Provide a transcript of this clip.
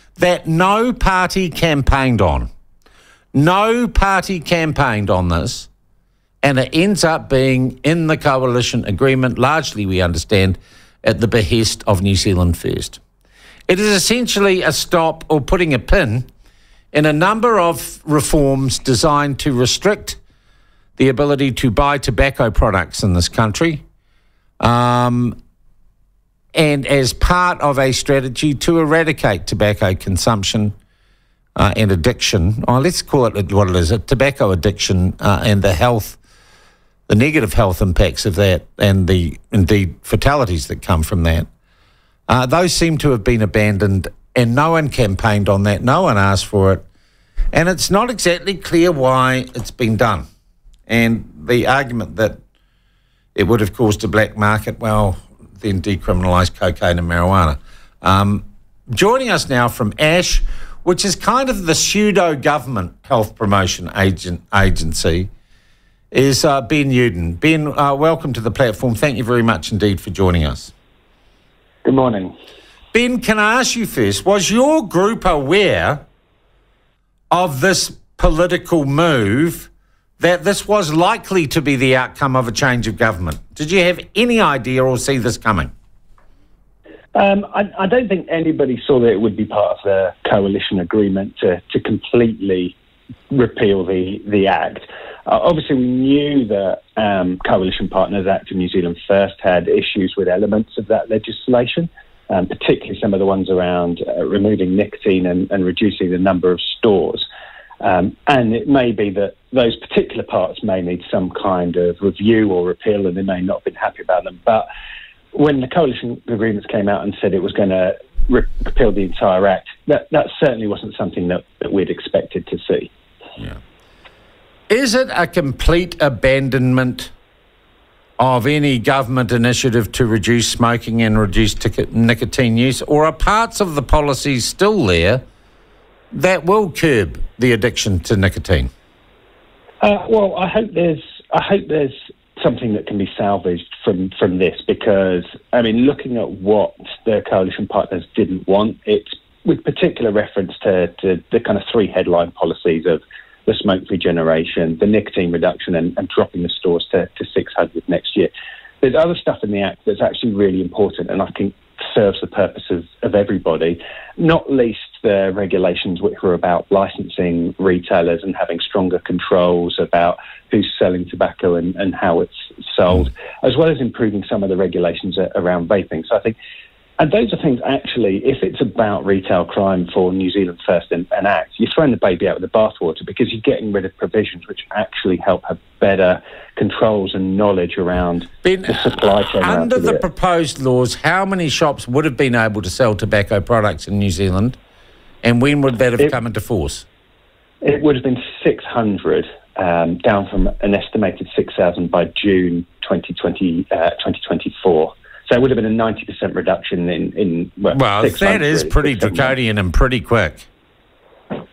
that no party campaigned on, no party campaigned on this, and it ends up being in the coalition agreement, largely, we understand, at the behest of New Zealand First. It is essentially a stop or putting a pin in a number of reforms designed to restrict the ability to buy tobacco products in this country. Um, and as part of a strategy to eradicate tobacco consumption uh, and addiction, oh, let's call it what it is a tobacco addiction uh, and the health, the negative health impacts of that, and the indeed fatalities that come from that. Uh, those seem to have been abandoned, and no one campaigned on that. No one asked for it. And it's not exactly clear why it's been done. And the argument that it would have caused a black market, well, then decriminalise cocaine and marijuana. Um, joining us now from ASH, which is kind of the pseudo government health promotion agent, agency, is uh, Ben Youdan. Ben, uh, welcome to the platform. Thank you very much indeed for joining us. Good morning. Ben, can I ask you first, was your group aware of this political move that this was likely to be the outcome of a change of government? Did you have any idea or see this coming? Um, I, I, don't think anybody saw that it would be part of the coalition agreement to, to completely repeal the, the Act. Uh, obviously, we knew that um, Coalition Partners Act New Zealand First had issues with elements of that legislation, um, particularly some of the ones around uh, removing nicotine and, and, reducing the number of stores. Um, and it may be that those particular parts may need some kind of review or repeal, and they may not have been happy about them. But when the coalition agreements came out and said it was going to repeal the entire act, that, that certainly wasn't something that, that we'd expected to see. Yeah. Is it a complete abandonment of any government initiative to reduce smoking and reduce nicotine use, or are parts of the policies still there that will curb the addiction to nicotine? Uh, well, I hope there's I hope there's something that can be salvaged from from this because I mean, looking at what the coalition partners didn't want, it's with particular reference to, to the kind of three headline policies of the smoke-free generation, the nicotine reduction, and, and dropping the stores to, to 600 next year. There's other stuff in the Act that's actually really important, and I think serves the purpose of, of everybody, not least the regulations which were about licensing retailers and having stronger controls about who's selling tobacco and, and how it's sold, as well as improving some of the regulations around vaping. So I think and those are things, actually, if it's about retail crime for New Zealand First and, and Act, you're throwing the baby out with the bathwater because you're getting rid of provisions which actually help have better controls and knowledge around ben, the supply chain. Under the proposed laws, how many shops would have been able to sell tobacco products in New Zealand, and when would that have it, come into force? It would have been 600, um, down from an estimated 6,000 by June 2020, uh, 2024. So it would have been a 90% reduction in, in well, well that is pretty draconian and pretty quick.